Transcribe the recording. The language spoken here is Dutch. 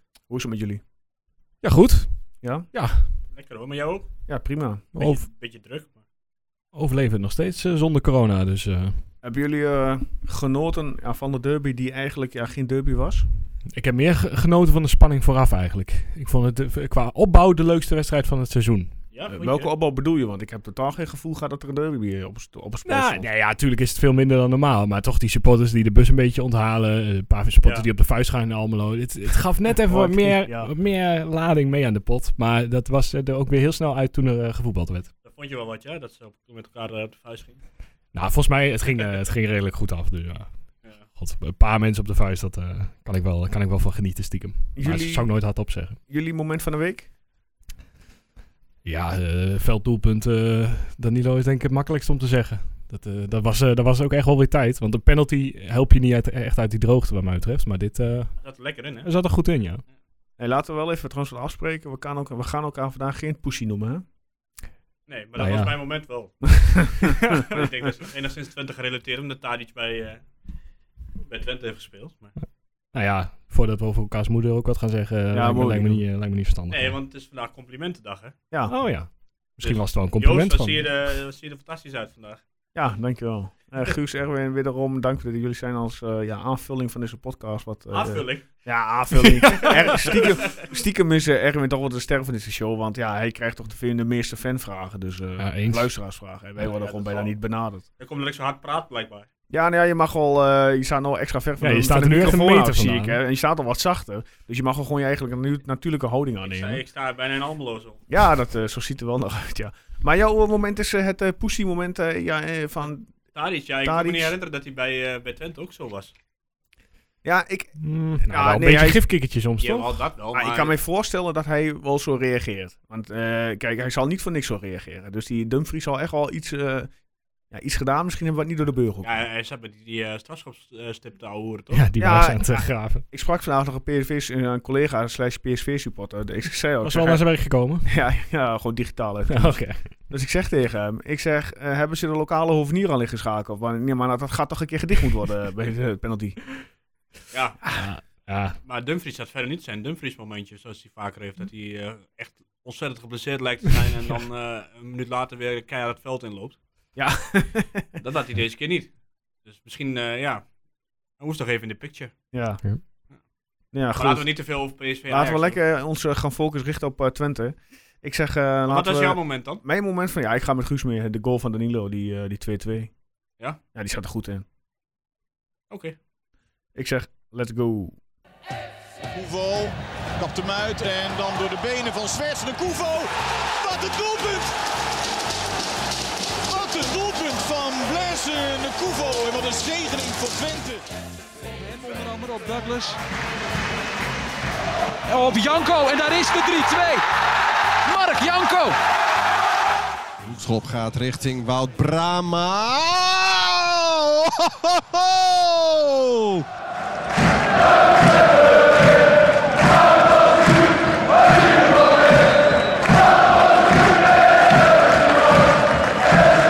Hoe is het met jullie? Ja, goed. Ja? Lekker hoor, maar jou ook? Ja, prima. Beetje, Over, beetje druk. Maar... overleven nog steeds eh, zonder corona, dus eh, Hebben jullie eh, genoten ja, van de derby die eigenlijk ja, geen derby was? ik heb meer ge- genoten van de spanning vooraf eigenlijk. Ik vond het eh, qua opbouw de leukste wedstrijd van het seizoen. Ja, Eh, vond je? welke opbouw bedoel je? Want ik heb totaal geen gevoel gehad dat er een derby hier op, op het spel Nou, stond. nee, ja, natuurlijk is het veel minder dan normaal, maar toch die supporters die de bus een beetje onthalen, eh, een paar supporters Ja. die op de vuist gaan in Almelo. Het, het gaf net even Oh, wat ik- meer, ja. wat meer lading mee aan de pot, maar dat was eh, er ook weer heel snel uit toen er eh, gevoetbald werd. Dat vond je wel wat, ja? Dat ze op, toen met elkaar eh, op de vuist gingen. Nou, volgens mij, het ging, eh, het ging redelijk goed af, dus ja. Ja. God, een paar mensen op de vuist, dat eh, kan, ik wel, kan ik wel van genieten stiekem. Maar dat jullie, zou ik nooit hardop zeggen. jullie moment van de week? Ja, eh, velddoelpunt. eh, Danilo is denk ik het makkelijkst om te zeggen. Dat, eh, dat, was, eh, dat was ook echt wel weer tijd. Want een penalty help je niet uit- echt uit die droogte, wat mij betreft. Maar dit eh Dat zat er lekker in, hè? zat er goed in, ja. Hey, laten we wel even trouwens wat afspreken. We, kan ook, we gaan elkaar vandaag geen pussy noemen, hè? Nee, maar dat Nou was ja. mijn moment wel. ik denk dat ze enigszins Twente gerelateerd omdat Tadic bij, eh, bij Twente heeft gespeeld. Maar... Nou ja, voordat we over elkaars moeder ook wat gaan zeggen, eh, lijkt, me, mooi. lijkt, me niet, eh, lijkt me niet verstandig. Nee, want het is vandaag complimentendag, hè? ja. Oh ja. Misschien Dus, was het wel een Joost, compliment wat van zie, je me. er, wat zie je er fantastisch uit Eh, vandaag. Ja, dankjewel. Eh Guus, Erwin, wederom dank dat jullie zijn als eh, ja, aanvulling van deze podcast. Wat, eh, Aanvulling. Ja, aanvulling. Er, stiekem, stiekem is eh, Erwin toch wel de ster van deze show, want ja, hij krijgt toch de, veel- de meeste fanvragen, dus eh, Ja, eens. luisteraarsvragen. En wij Ja, worden ja, gewoon dat bijna wel. niet benaderd. Dan komt dat ik zo hard praat, blijkbaar. Ja, nou ja, je mag wel, eh, je staat nou extra ver van Ja, de, je staat van er de nu echt een microfoon meter af, zie ik. vandaan. Hè? En je staat al wat zachter, dus je mag wel gewoon je eigenlijk een nu- natuurlijke houding Ik, sta, aannemen. ik sta bijna in Almelo zo. Ja, dat, eh, zo ziet er wel nog uit, ja. Maar jouw eh, moment is eh, het eh pussy moment eh, ja, eh, van... Tadic, ja, ik kan Tadic. me niet herinneren dat hij bij, eh, bij Twente ook zo was. Ja, ik, Mm, nou, Ja, wel nee, een beetje hij- gifkikkertje soms, Ja, toch? wel dat wel, Maar maar... Ah, ik kan me voorstellen dat hij wel zo reageert. Want eh, kijk, hij zal niet voor niks zo reageren. Dus die Dumfries zal echt wel iets, eh, ja, iets gedaan. Misschien hebben we het niet door de beugel. Ja, hij zat met die, die eh, strafschopsstip te ouwehoeren, toch? Ja, die Ja, was aan het eh, ja. graven. Ik sprak vandaag nog een, PSV, een collega slash PSV supporter. Ik zei ook, Was ik wel zeg, naar zijn werk gekomen. ja, ja, gewoon digitaal. hè. Oké. Dus ik zeg tegen hem, ik zeg, eh, hebben ze de lokale hovenier al ingeschakeld? Want, nee, maar dat, dat gaat toch een keer gedicht moet worden eh, bij de penalty. Ja, Ja, ja. Maar Dumfries had verder niet zijn Dumfries-momentje, zoals hij vaker heeft. Hm. Dat hij eh, echt ontzettend geblesseerd lijkt te zijn en dan eh, een minuut later weer keihard het veld inloopt. Ja. Dat had hij deze keer niet. Dus misschien, eh, ja, hij moest toch even in de picture. ja. Ja. Ja, Maar goed. laten we niet te veel over PSV en Ajax Laten we doen. lekker ons eh, gaan focussen richten op eh, Twente. Ik zeg, eh, Maar Wat laten was we... jouw moment dan? Mijn moment van, ja, ik ga met Guus mee. De goal van Danilo, die eh, die 2-2. Ja? Ja, die zat er goed in. Oké. Ik zeg, let's go. Koevo kapt hem uit en dan door de benen van Zwerts de Koevo. Wat een doelpunt! Wat een doelpunt van Blaise de Koevo en wat een zegening voor Twente. Hem onder andere op Douglas. En Op Janko en daar is de 3-2. Mark Janko. Hoekschop gaat richting Wout Brama.